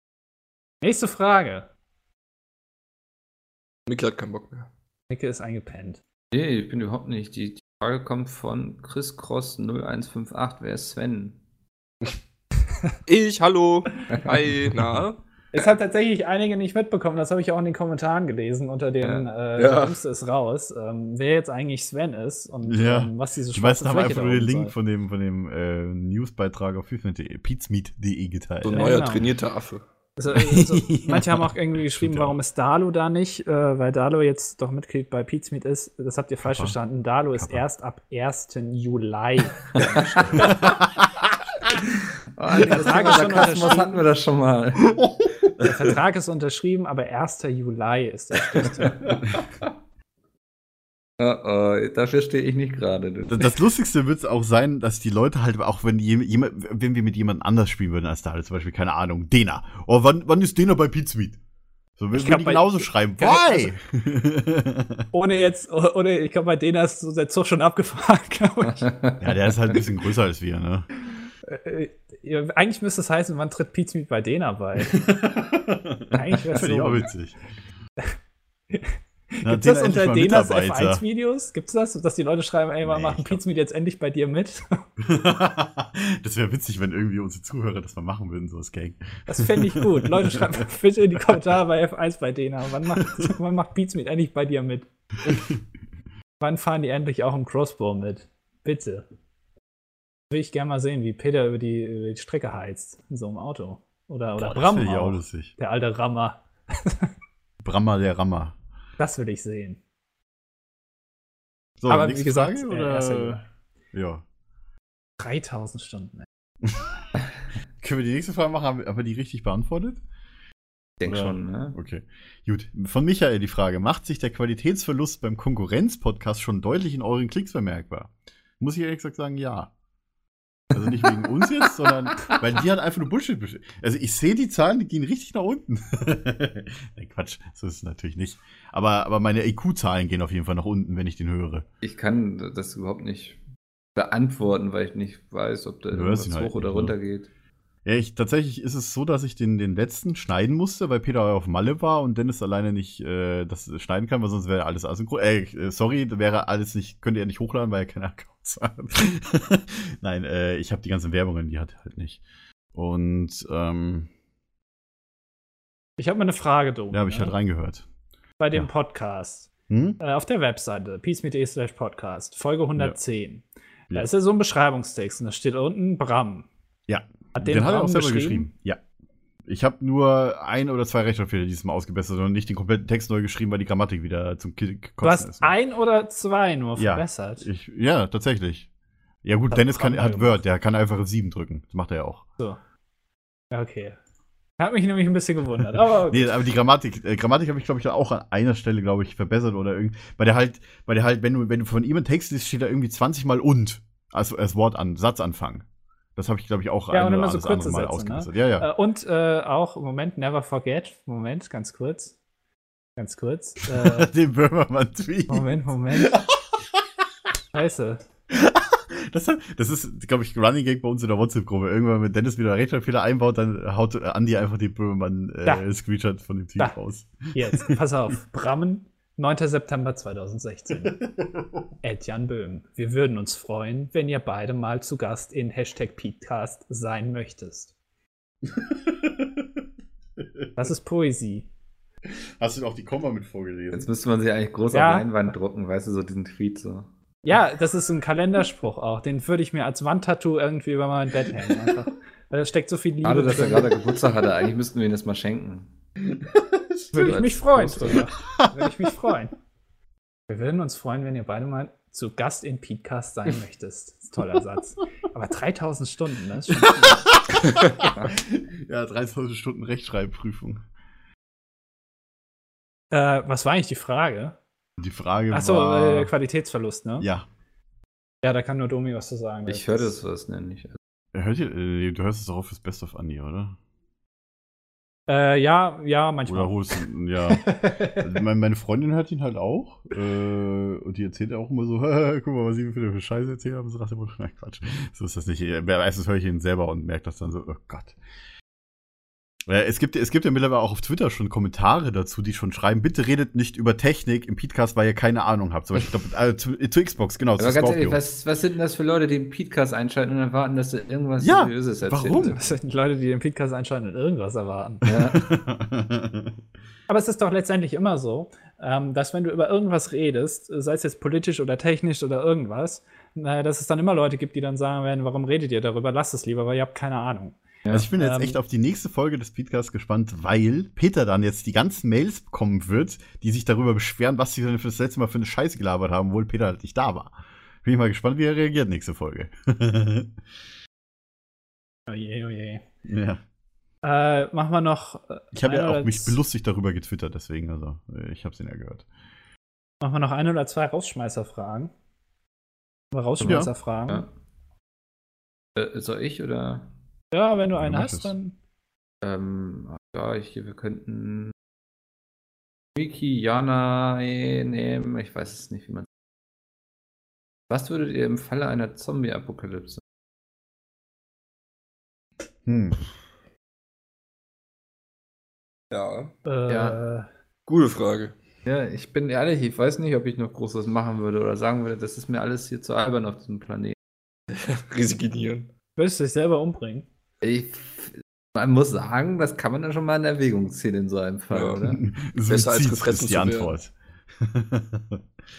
Nächste Frage. Mikkel hat keinen Bock mehr. Nicke ist eingepennt. Nee, ich bin überhaupt nicht. Die, die Frage kommt von Chris Cross 0158. Wer ist Sven? Ich, hallo. Hi, na. Es hat tatsächlich einige nicht mitbekommen, das habe ich auch in den Kommentaren gelesen, unter dem äh, Ja. der Jüngste ist raus, ähm, wer jetzt eigentlich Sven ist und Ja. ähm, was diese Die schwarze meisten haben Fläche einfach da nur den oben Link soll. von dem, von dem äh, Newsbeitrag auf pizmeat.de pizmeat.de geteilt. So ein Ja, neuer genau. trainierter Affe. Also, also, manche haben auch irgendwie geschrieben, Stimmt ja. warum ist Dalo da nicht, äh, weil Dalo jetzt doch Mitglied bei Pizmeet ist. Das habt ihr falsch Kappa. verstanden. Dalo ist Kappa. erst ab 1. Juli. Oh, Das Frage Thema schon Sarkasmus unterschrieben. hatten wir das schon mal. Der Vertrag ist unterschrieben, aber 1. Juli ist der Stichtag. Oh, oh, dafür stehe ich nicht gerade. du. Das, das Lustigste wird es auch sein, dass die Leute halt, auch wenn je- jemand, wenn wir mit jemandem anders spielen würden als da, zum Beispiel, keine Ahnung, Dena. Oh, wann, wann ist Dena bei Pizmeat? So würden glaub, die bei- also genauso schreiben. Ja, Why? Ohne jetzt, ohne, ich glaube, bei denen ist so der Zug schon abgefahren, glaube ich. ja, der ist halt ein bisschen größer als wir, ne? Äh, ja, eigentlich müsste es heißen, wann tritt Pizmeet bei denen bei? Eigentlich wäre es Finde ich auch so. witzig. Na, Gibt das Dena endlich unter mal Denas Mitarbeiter. F1-Videos? Gibt es das, dass die Leute schreiben, ey, wir Nee, machen ich glaub- Pizmeet jetzt endlich bei dir mit? das wäre witzig, wenn irgendwie unsere Zuhörer das mal machen würden, so als Gang. Das fände ich gut. Leute, schreibt mal bitte in die Kommentare bei F1 bei Dena. Wann macht, wann macht Beatsmeet endlich bei dir mit? wann fahren die endlich auch im Crossbow mit? Bitte. Will ich gerne mal sehen, wie Peter über die, über die Strecke heizt. In so einem Auto. Oder, oder das Bram finde ich auch auch. lustig. Der alte Rammer. Brammer der Rammer. Das will ich sehen. So, Aber nächste wie gesagt, Frage, äh, erster Juli. oder? ja. 3000 Stunden. Ey. Können wir die nächste Frage machen? Haben wir, haben wir die richtig beantwortet? Ich denke Ja. schon, ne? Okay. Gut. Von Michael die Frage: Macht sich der Qualitätsverlust beim Konkurrenzpodcast schon deutlich in euren Klicks bemerkbar? Muss ich ehrlich gesagt sagen, ja. Also nicht wegen uns jetzt, sondern weil die hat einfach nur Bullshit. besch- Also ich sehe die Zahlen, die gehen richtig nach unten. Nein, Quatsch, so ist es natürlich nicht. Aber, aber meine IQ-Zahlen gehen auf jeden Fall nach unten, wenn ich den höre. Ich kann das überhaupt nicht beantworten, weil ich nicht weiß, ob da Du irgendwas hörst ihn halt hoch oder nicht, runter geht. Ja, ich, tatsächlich ist es so, dass ich den, den letzten schneiden musste, weil Peter auf Malle war und Dennis alleine nicht äh, das schneiden kann, weil sonst wäre alles asynchron. Äh, äh, sorry, wäre alles nicht, könnte er nicht hochladen, weil er keine Accounts hat. Nein, äh, ich habe die ganzen Werbungen, die hat er halt nicht. Und ähm, Ich habe mal eine Frage, Dom. da habe ich ne? halt reingehört. Bei dem ja. Podcast. Hm? Äh, auf der Webseite, peace.de E slash podcast, Folge 110. Da Ja. ist ja so ein Beschreibungstext und da steht unten Bram. Ja. Hat Den, den, hat er Bram auch selber geschrieben. geschrieben. Ja. Ich habe nur ein oder zwei Rechtschreibfehler dieses Mal ausgebessert und nicht den kompletten Text neu geschrieben, weil die Grammatik wieder zum Ki- Kotzen Du hast ist. ein oder zwei nur Ja. verbessert. Ich, ja, tatsächlich. Ja gut, Hat Dennis kann, Bram hat gemacht. Word, der kann einfach 7 drücken. Das macht er ja auch. Okay. Hat mich nämlich ein bisschen gewundert. Aber Nee, aber die Grammatik, äh, Grammatik habe ich, glaube ich, auch an einer Stelle, glaube ich, verbessert oder irgendwie. Weil der halt, weil der halt, wenn du, wenn du von ihm einen Text liest, steht da irgendwie 20 Mal und als, als Wort an, Satzanfang. Das habe ich, glaube ich, auch Ja, und immer so anderes andere kurze Mal Sätze, ausgebessert. Ja, ja. äh, und äh, auch, Moment, never forget. Moment, ganz kurz. Ganz kurz. Äh, Den Böhmermann-Tweet. Moment, Moment. Scheiße. Das, hat- das ist, glaube ich, Running Gag bei uns in der WhatsApp-Gruppe. Irgendwann, wenn Dennis wieder Rechtschreibfehler einbaut, dann haut äh, Andi einfach den Da. Böhmermann-Screenshot von dem Tweet Da. raus. Jetzt, pass auf. Brammen, 9. September 2016. Ed Jan Böhm, wir würden uns freuen, wenn ihr beide mal zu Gast in Hashtag Peatcast sein möchtest. Das ist Poesie. Hast du auch die Komma mit vorgelesen? Jetzt müsste man sie eigentlich groß Ja. auf Leinwand drucken, weißt du, so diesen Tweet so. Ja, das ist ein Kalenderspruch auch. Den würde ich mir als Wandtattoo irgendwie über mein Bett hängen. Einfach. Weil da steckt so viel Liebe Schade, dass er drin. gerade Geburtstag hatte. Eigentlich müssten wir ihm das mal schenken. Würde ich als mich freuen. Poster. drüber. Würde ich mich freuen. Wir würden uns freuen, wenn ihr beide mal zu Gast in Peatcast sein möchtest. Das ist ein toller Satz. Aber 3000 Stunden, das ist schon viel. Ja, 3000 Stunden Rechtschreibprüfung. äh, Was war eigentlich die Frage? Die Frage Achso, war... äh, Qualitätsverlust, ne? ja. Ja, da kann nur Domi was zu sagen. Ich höre das was ne, nämlich. Hört ihr, äh, du hörst es doch auf fürs Best of Andi, oder? Äh, ja, ja, Oder manchmal. holst du, ja. meine, meine Freundin hört ihn halt auch. Äh, und die erzählt auch immer so, guck mal, was sie für eine Scheiße erzählt haben. So nach dem Motto, nein, Quatsch. So ist das nicht. Äh, Meistens höre ich ihn selber und merke das dann so, oh Gott. Äh, Es gibt, es gibt ja mittlerweile auch auf Twitter schon Kommentare dazu, die schon schreiben, bitte redet nicht über Technik im Podcast, weil ihr keine Ahnung habt. Zum Beispiel ich glaub, äh, zu, äh, zu Xbox, genau, zu Aber ganz ehrlich, Scorpio. was, was sind denn das für Leute, die den Podcast einschalten und dann warten, dass du irgendwas Ja, Seriöses warum? Das sind Leute, die den Podcast einschalten und irgendwas erwarten. Ja. Aber es ist doch letztendlich immer so, ähm, dass wenn du über irgendwas redest, äh, sei es jetzt politisch oder technisch oder irgendwas, äh, dass es dann immer Leute gibt, die dann sagen werden, warum redet ihr darüber? Lasst es lieber, weil ihr habt keine Ahnung. also ich bin jetzt ähm, echt auf die nächste Folge des Podcasts gespannt, weil Peter dann jetzt die ganzen Mails bekommen wird, die sich darüber beschweren, was sie denn für das letzte Mal für eine Scheiße gelabert haben, obwohl Peter halt nicht da war. Bin ich mal gespannt, wie er reagiert nächste Folge. Oje, oje. ja. oh Äh, machen wir noch, äh, Ich habe Ein ja oder auch mich z- belustigt darüber getwittert, deswegen, also äh, ich habe es ihn ja gehört. machen wir noch ein oder zwei Rausschmeißerfragen. Oder Rausschmeißerfragen. Ja. Äh, soll ich oder? Ja, wenn du Ja, einen mach es. hast, dann. Ähm, ja, ich, wir könnten. Wiki, Jana nehmen. Ich weiß es nicht, wie man. Was würdet ihr im Falle einer Zombie-Apokalypse? Hm. Ja. Äh, Ja. Gute Frage. Ja, ich bin ehrlich, ich weiß nicht, ob ich noch groß was machen würde oder sagen würde, das ist mir alles hier zu albern auf diesem Planeten. Resignieren. Willst du dich selber umbringen? Ich, man muss sagen, das kann man dann schon mal in Erwägung ziehen in so einem Fall, Ja. oder? Besser als gefressen ist die zu werden. Antwort.